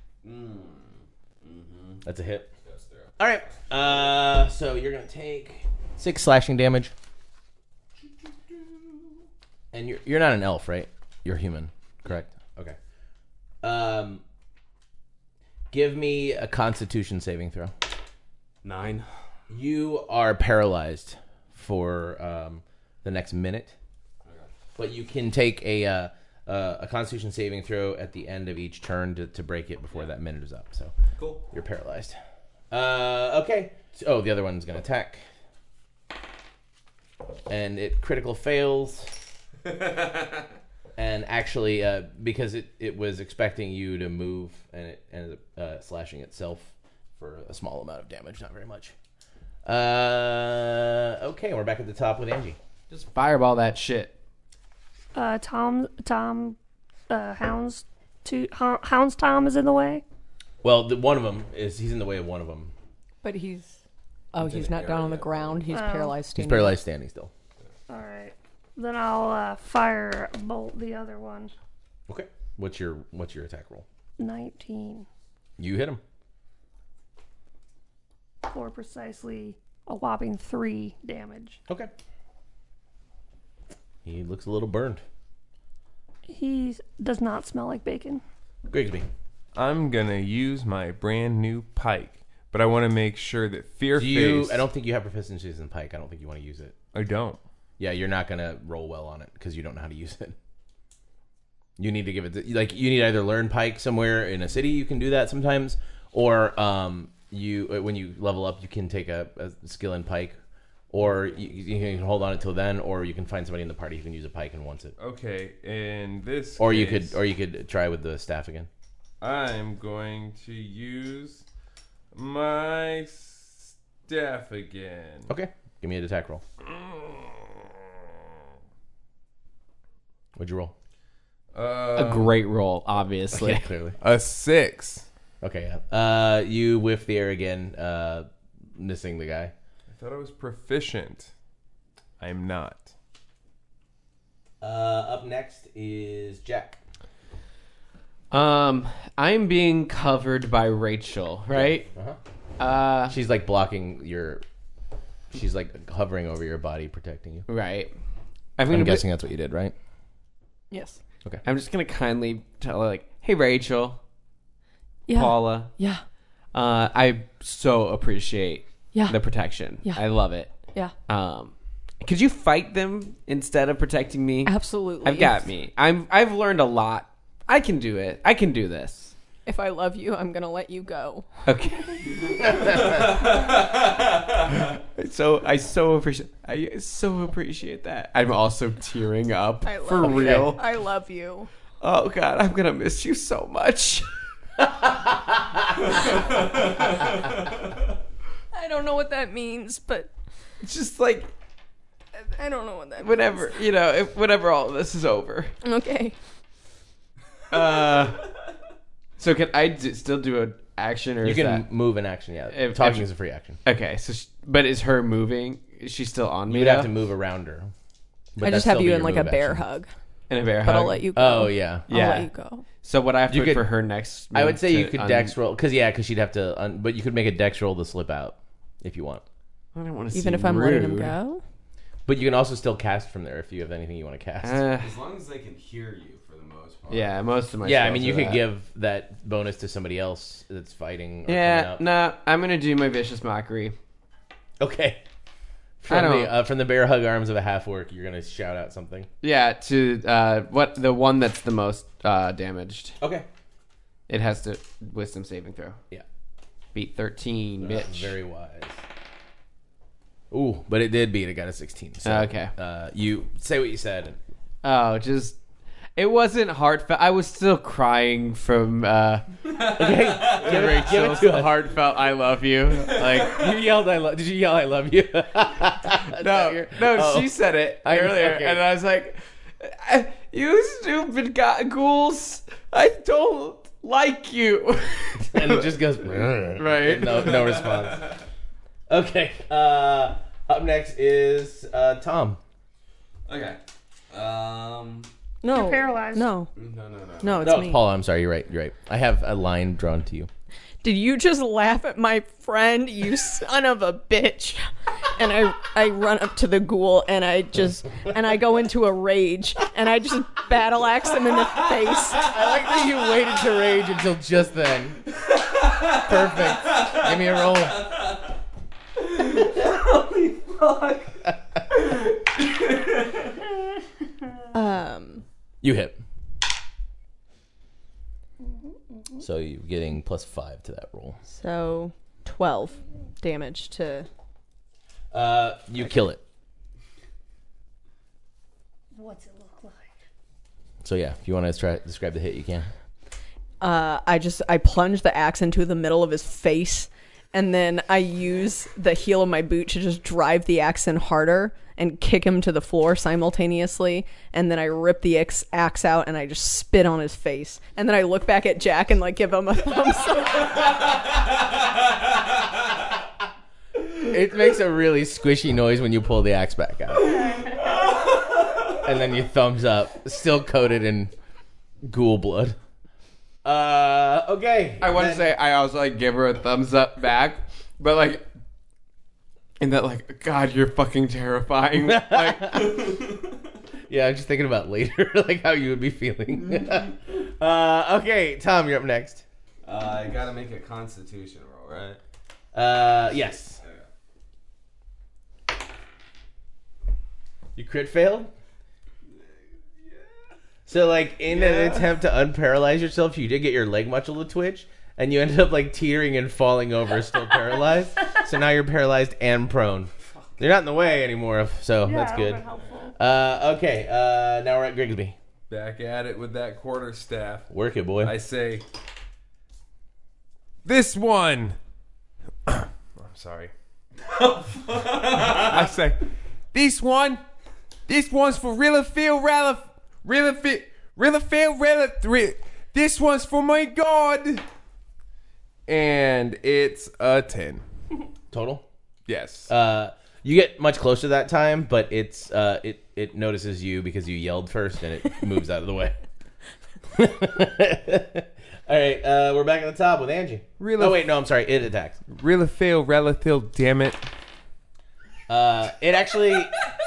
That's a hit. All right. Uh, so you're going to take six slashing damage. And you're you're not an elf, right? You're human, correct? Okay. Um, give me a Constitution saving throw. Nine. You are paralyzed for um, the next minute, but you can take a uh, uh, a Constitution saving throw at the end of each turn to, to break it before that minute is up. So Cool. you're paralyzed. Uh, okay. So, oh, the other one's gonna attack, and it critical fails. and actually, uh, because it, it was expecting you to move, and it ended up uh, slashing itself for a small amount of damage, not very much. Uh, okay, we're back at the top with Angie. Just fireball that shit. Uh, Tom, Tom, uh, Hounds, to, Hou- Hounds Tom is in the way. Well, the, one of them is he's in the way of one of them. But he's oh, he's not down on the ground. He's paralyzed. He's paralyzed, standing still. All right. Then I'll uh, fire bolt the other one. Okay, what's your what's your attack roll? 19. You hit him. For precisely a whopping three damage. Okay. He looks a little burned. He does not smell like bacon. Grigsby. I'm gonna use my brand new pike, but I want to make sure that fear Do you? face. I don't think you have proficiencies in pike. I don't think you want to use it. I don't. Yeah, you're not gonna roll well on it because you don't know how to use it. You need to give it to, like you need to either learn pike somewhere in a city. You can do that sometimes, or um, you when you level up, you can take a, a skill in pike, or you, you can hold on until then, or you can find somebody in the party who can use a pike and wants it, Okay, and this. or you case, could or you could try with the staff again. I'm going to use my staff again. Okay, give me an attack roll. What'd you roll? Uh, A great roll, obviously. Yeah, clearly. a six. Okay. Yeah. Uh, you whiff the air again, uh, missing the guy. I thought I was proficient. I'm not. Uh, up next is Jack. Um, I'm being covered by Rachel, right? Uh, She's like blocking your. She's like hovering over your body, protecting you. right. I'm I'm gonna. be- guessing that's what you did, right? Yes. I'm just gonna kindly tell her, like, "Hey, Rachel, Yeah. Paula, Yeah. uh, I so appreciate Yeah. the protection. Yeah. I love it. yeah. Um, could you fight them instead of protecting me? Absolutely. I've got me. I'm. I've learned a lot. I can do it. I can do this. If I love you, I'm gonna let you go. Okay. so I so appreciate. I so appreciate that. I'm also tearing up I love for you. real. I love you. Oh God, I'm gonna miss you so much. I don't know what that means, but Just like I don't know what that whenever you know, if, whenever all of this is over. means. Okay. Uh, so can I d- still do an action or You is can that- move an action. Yeah, If- talking if- is a free action. Okay, so sh but is her moving? Is she still on me? You'd now? have to move around her. But I that'd just have still be you your in like a move bear action. hug, in a bear but I'll hug? let you go. Oh yeah. I'll Yeah. let you go. So what I have to You wait could- for her next? I move would say you to could un- dex roll because yeah, because she'd have to. Un- but you could make a dex roll to slip out if you want. I don't want to Even if I'm letting him go. But you can also still cast from there if you have anything you want to cast. Uh, As long as they can hear you for the most part. yeah, most of my. yeah, I spells mean, you are could that. give that bonus to somebody else that's fighting. Or Yeah, coming up. no, I'm gonna do my vicious mockery. Okay. From don't- the uh, from the bear hug arms of a half orc, you're gonna shout out something. Yeah, to uh, what the one that's the most uh, damaged. Okay. It has to wisdom saving throw. Yeah. Beat thirteen, bitch. Very wise. Ooh, but it did beat. It got a 16. So, Okay. Uh, you say what you said. Oh, just it wasn't heartfelt. I was still crying from uh, Give it, give it to the us. heartfelt "I love you." Like You yelled, "I love." Did you yell, "I love you"? no, no, Oh. she said it I- earlier, okay. and I was like, "I- "You stupid go- ghouls! I don't like you." and it just goes. right? No, no response. Okay. Uh, up next is uh, Tom. Okay. Um. No. You're paralyzed. No. No, no, no. No, it's No, me. it's Paula. Oh, I'm sorry. You're right. You're right. I have a line drawn to you. Did you just laugh at my friend, you son of a bitch? And I I run up to the ghoul and I just and I go into a rage and I just battle axe him in the face. I like that you waited to rage until just then. Perfect. Give me a roll. Um You hit. So you're getting plus five to that roll. so 12 damage to Uh, you kill it. What's it look like? So yeah, if you want to try, describe the hit, you can. uh, I just I plunge the axe into the middle of his face, and then I use the heel of my boot to just drive the axe in harder and kick him to the floor simultaneously. And then I rip the axe axe out and I just spit on his face. And then I look back at Jack and like give him a thumbs up. It makes a really squishy noise when you pull the axe back out, and then you thumbs up, still coated in ghoul blood. Uh, okay. I want to say I also like give her a thumbs up back, but like, in that like, God, you're fucking terrifying. Like, Yeah, I'm just thinking about later, like how you would be feeling. uh, Mm-hmm. okay, Tom, you're up next. Uh, I gotta make a Constitution roll, right? Uh, yes. You crit fail. So like in an attempt to unparalyze yourself, you did get your leg muscle to twitch, and you ended up like teetering and falling over, still paralyzed. So now you're paralyzed and prone. You're not in the way anymore, so that's would've good. been helpful. Uh, okay, uh, now we're at Grigsby. Back at it with that quarter staff. Work it, boy. I say, this one. I'm sorry. I say, this one. This one's for Rillafil, Rallif, Rillafil, Rillafil, Rillafil. This one's for my god. And it's a ten. Total. Yes. Uh, you get much closer that time, but it's uh, it it notices you because you yelled first, and it moves out of the way. All right, uh, we're back at the top with Angie. Really? Oh wait, no, I'm sorry. It attacks. Rillafil, Rallifil. Damn it. Uh, it actually